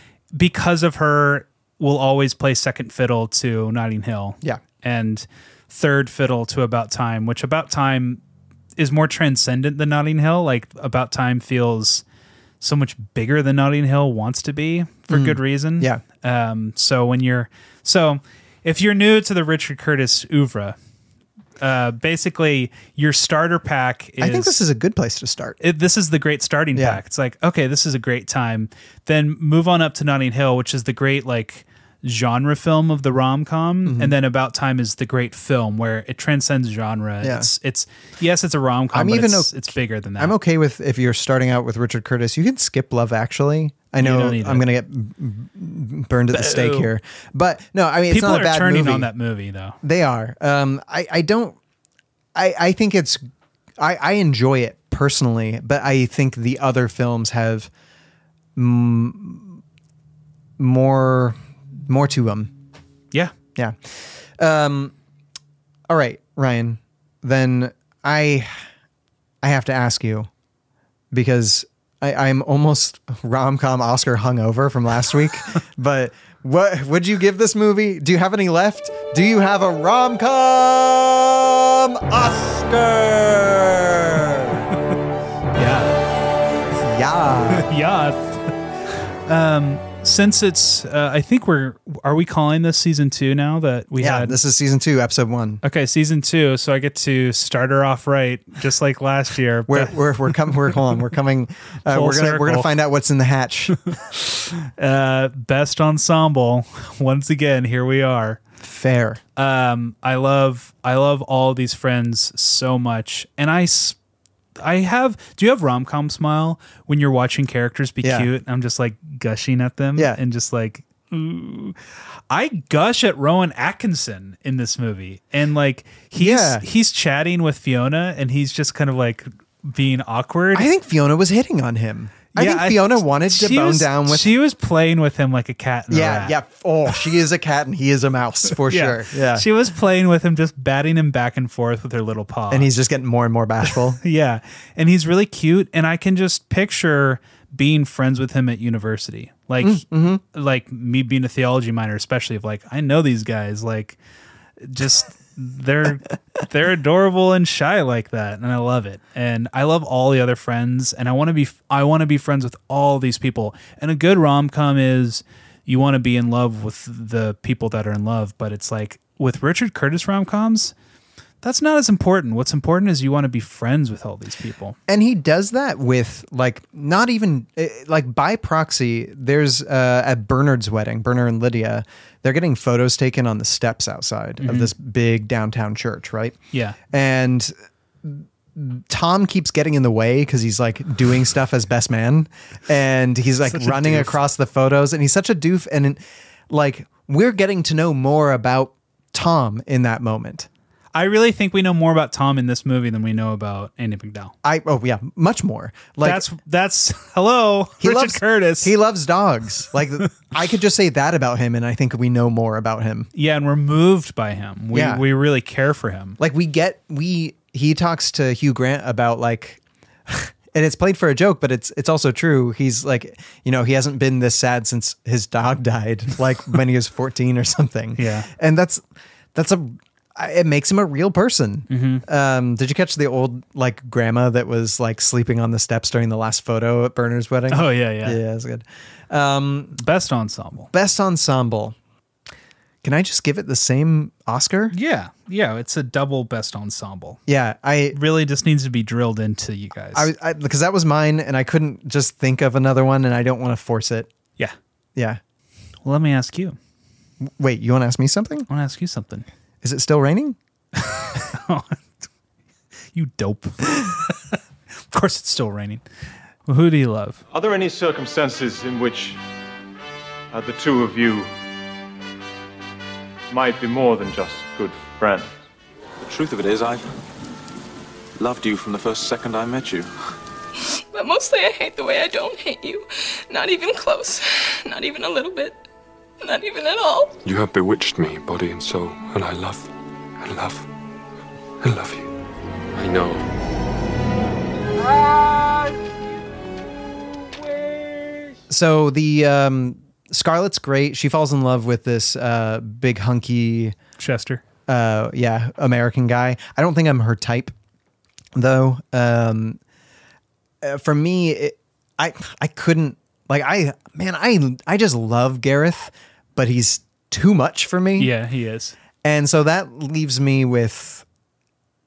because of her will always play second fiddle to Notting Hill. Yeah. And third fiddle to About Time, which About Time is more transcendent than Notting Hill. Like About Time feels so much bigger than Notting Hill wants to be for Mm. good reason. Yeah. Um, so when you're so if you're new to the Richard Curtis oeuvre, uh, basically your starter pack is I think this is a good place to start. it, this is the great starting Yeah. pack. It's like, okay, this is a great time. Then move on up to Notting Hill, which is the great like genre film of the rom com, Mhm. and then About Time is the great film where it transcends genre. It's it's yes, it's a rom com, I'm but even it's, okay- it's bigger than that. I'm okay with if you're starting out with Richard Curtis, you can skip Love Actually. I You know don't need I'm it. going to get b- b- burned at the stake Boo. here, but no, I mean it's People not a are bad turning movie. on that movie though. They are. Um, I I don't. I I think it's. I I enjoy it personally, but I think the other films have m- more more to them. Yeah. Yeah. Um. All right, Ryan. Then I I have to ask you because I, I'm almost rom com Oscar hungover from last week. but what would you give this movie? Do you have any left? Do you have a rom com Oscar? Yeah. yeah. yeah. Um since it's uh, I think we're are we calling this season two now that we Yeah, had this is season two, episode one. Okay, season two. So I get to start her off right, just like last year. We're we're we're coming. We're hold on. We're coming. Uh, Full we're gonna we're gonna circle. find out what's in the hatch. uh, best ensemble. Once again, here we are. Fair. Um, I love I love all these friends so much, and I s- I have. Do you have rom com smile when you're watching characters be Yeah. cute? I'm just like gushing at them. Yeah. and just like. ooh. I gush at Rowan Atkinson in this movie, and like he's Yeah. he's chatting with Fiona, and he's just kind of like being awkward. I think Fiona was hitting on him. I Yeah, think Fiona wanted to she bone was- down with. She was playing with him like a cat. And a yeah, rat. yeah. Oh, she is a cat and he is a mouse for Yeah. sure. Yeah. She was playing with him, just batting him back and forth with her little paw. and he's just getting more and more bashful. yeah, and he's really cute, and I can just picture being friends with him at university, like like me being a theology minor, especially if like I know these guys, like just they're they're adorable and shy like that, and I love it, and I love all the other friends, and I want to be I want to be friends with all these people, and a good rom com is you want to be in love with the people that are in love, but it's like with Richard Curtis rom coms that's not as important. What's important is you want to be friends with all these people. and he does that with like not even eh, like by proxy there's uh, at bernard's wedding bernard and lydia they're getting photos taken on the steps outside of Mm-hmm. this big downtown church right Yeah. and Tom keeps getting in the way because he's like doing stuff as best man, and he's like Such a running doof. across the photos, and he's such a doof. And like we're getting to know more about Tom in that moment. I really think we know more about Tom in this movie than we know about Andy McDowell. I oh yeah, much more. Like that's that's hello, he Richard loves Curtis. He loves dogs. Like I could just say that about him, and I think we know more about him. yeah, and we're moved by him. We Yeah. we really care for him. Like we get we he talks to Hugh Grant about like, and it's played for a joke, but it's it's also true. He's like you know he hasn't been this sad since his dog died, like when he was fourteen or something. Yeah. and that's that's a. I- It makes him a real person. Mm-hmm. Um, did you catch the old like grandma that was like sleeping on the steps during the last photo at Bernard's wedding? Oh, yeah, yeah. yeah, that's good. Um, Best ensemble. Best Ensemble. Can I just give it the same Oscar? Yeah, yeah, it's a double best ensemble. Yeah, I It really just needs to be drilled into you guys. I I- because that was mine and I couldn't just think of another one and I don't want to force it. yeah. Yeah. Well, let me ask you. Wait, you want to ask me something? I want to ask you something. Is it still raining? You dope. of course, it's still raining. Who do you love? Are there any circumstances in which uh, the two of you might be more than just good friends? The truth of it is, I loved you from the first second I met you. But mostly I hate the way I don't hate you. Not even close. Not even a little bit. not even at all. You have bewitched me, body and soul, and I love, and love, and love you. I know. So the um, Scarlet's great. She falls in love with this uh, big hunky Chester. Uh, yeah, American guy. I don't think I'm her type, though. Um, uh, for me, it, I I couldn't like I man I I just love Gareth, but he's too much for me. Yeah, he is. And so that leaves me with